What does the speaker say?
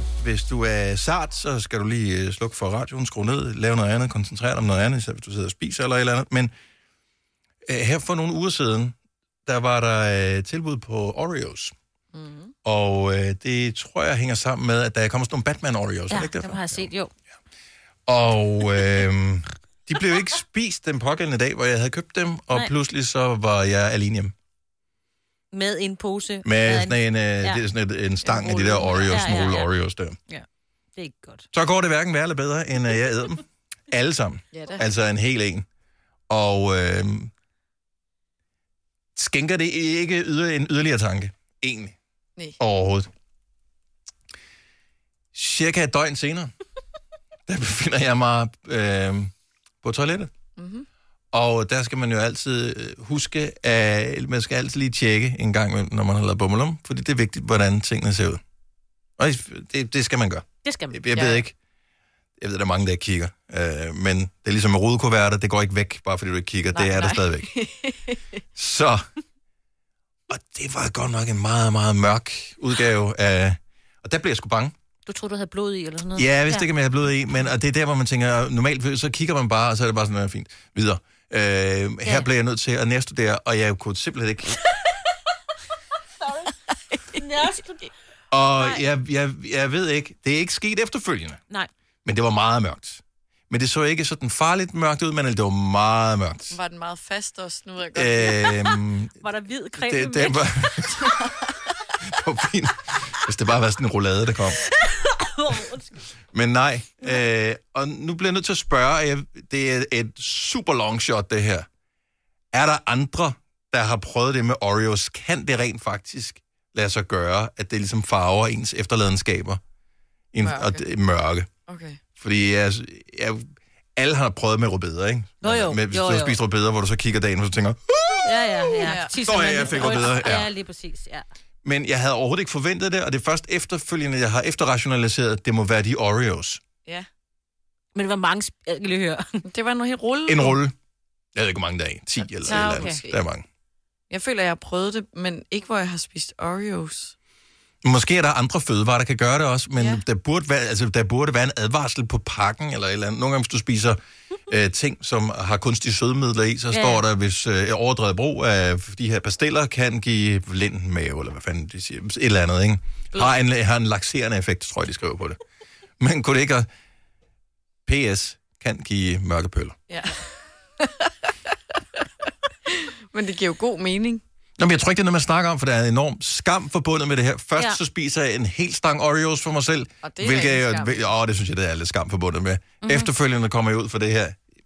Hvis du er sart, så skal du lige øh, slukke for radioen, skrue ned, lave noget andet, koncentrere dig om noget andet, især hvis du sidder og spiser eller et eller andet. Men øh, her for nogle uger siden, der var der øh, tilbud på Oreos. Mm-hmm. Mm. Og øh, det tror jeg hænger sammen med, at der kommer sådan nogle Batman-Oreos. er det ikke dem har jeg set, jo. Og øh, de blev ikke spist den pågældende dag, hvor jeg havde købt dem, og Nej. pludselig så var jeg alene hjemme. Med en pose. Med og sådan en, øh, det er sådan et, en stang af de der rulle. Oreos, ja, Ja, ja, ja. Oreos der. Ja, det er ikke godt. Så går det hverken værre eller bedre, end at jeg æder dem. Alle sammen. Ja, da. Altså en hel en. Og øh, skænker det ikke yder, en yderligere tanke, egentlig, Nej. overhovedet. Cirka et døgn senere, der befinder jeg mig øh, på toilettet. Mm-hmm. Og der skal man jo altid øh, huske, at man skal altid lige tjekke en gang, imellem, når man har lavet bummelum, fordi det er vigtigt, hvordan tingene ser ud. Og det, det skal man gøre. Det skal man. Jeg, jeg Ja. ved ikke. Jeg ved, der er mange, der ikke kigger. Øh, men det er ligesom med rudekuverter, det går ikke væk, bare fordi du ikke kigger. Nej, Nej, det er nej. der nej. stadigvæk. Så. Og det var godt nok en meget, meget mørk udgave af... Og der blev jeg sgu bange. Du troede, du havde blod i, eller sådan noget? Ja, jeg vidste ikke, om jeg havde blod i, men og det er der, hvor man tænker, normalt så kigger man bare, og så er det bare sådan, noget fint, videre. Øh, her Ja. blev jeg nødt til at nærstudere, og jeg kunne simpelthen ikke... Og jeg, jeg, jeg ved ikke, det er ikke sket efterfølgende. Nej. Men det var meget mørkt. Men det så ikke sådan farligt mørkt ud, men det var meget mørkt. Var den meget fast også nu? er Jeg Øh, godt. Øhm, Var der hvid creme det, det var... det var fint. Hvis det bare var sådan en roulade, der kom. Men nej. Øh, og nu bliver jeg nødt til at spørge, og jeg, det er et super long shot, det her. Er der andre, der har prøvet det med Oreos? Kan det rent faktisk lade sig gøre, at det ligesom farver ens efterladenskaber? En, mørke. Og Mørke. det, mørke. Okay. Fordi jeg, jeg, alle har prøvet med rødbeder, ikke? Jo, jo. Med, hvis Jo, du har jo. spist rødbeder, hvor du så kigger dagen, og så tænker, Ja, ja, ja. Ja. Tisser Nå, ja, man jeg i fik bryst. bedre, ja. Ja, lige præcis, ja. Men jeg havde overhovedet ikke forventet det, og det er først efterfølgende, jeg har efterrationaliseret, at det må være de Oreos. Ja. Men hvor mange... sp- Jeg kan lige høre. Det var nu helt rulle. Mhm. En rulle. Jeg ved ikke, hvor mange der er i. 10 eller Ah, et eller andet. okay. Der er mange. Jeg føler, jeg har prøvet det, men ikke hvor jeg har spist Oreos. Måske er der andre fødevarer, der kan gøre det også, men ja. Ja. der, burde være, altså, der burde være en advarsel på pakken eller et eller andet. Nogle gange, hvis du spiser øh, ting, som har kunstige sødemidler i, så Ja. står der, hvis øh, overdrevet brug af de her pastiller kan give lind mave, eller hvad fanden de siger, et eller andet, ikke? Har en, har en lakserende effekt, tror jeg, de skriver på det. Men kunne det ikke også- PS kan give mørke pøller. Ja. men det giver jo god mening. Nå, men jeg tror ikke, det er noget, man snakker om, for der er en enorm skam forbundet med det her. Først ja. Ja. så spiser jeg en hel stang Oreos for mig selv. Og det er hvilket rigtig jeg- skam. Mhm. hvil- Åh, det synes jeg, det er lidt skam forbundet med. Mm-hmm. Efterfølgende kommer jeg ud for det her.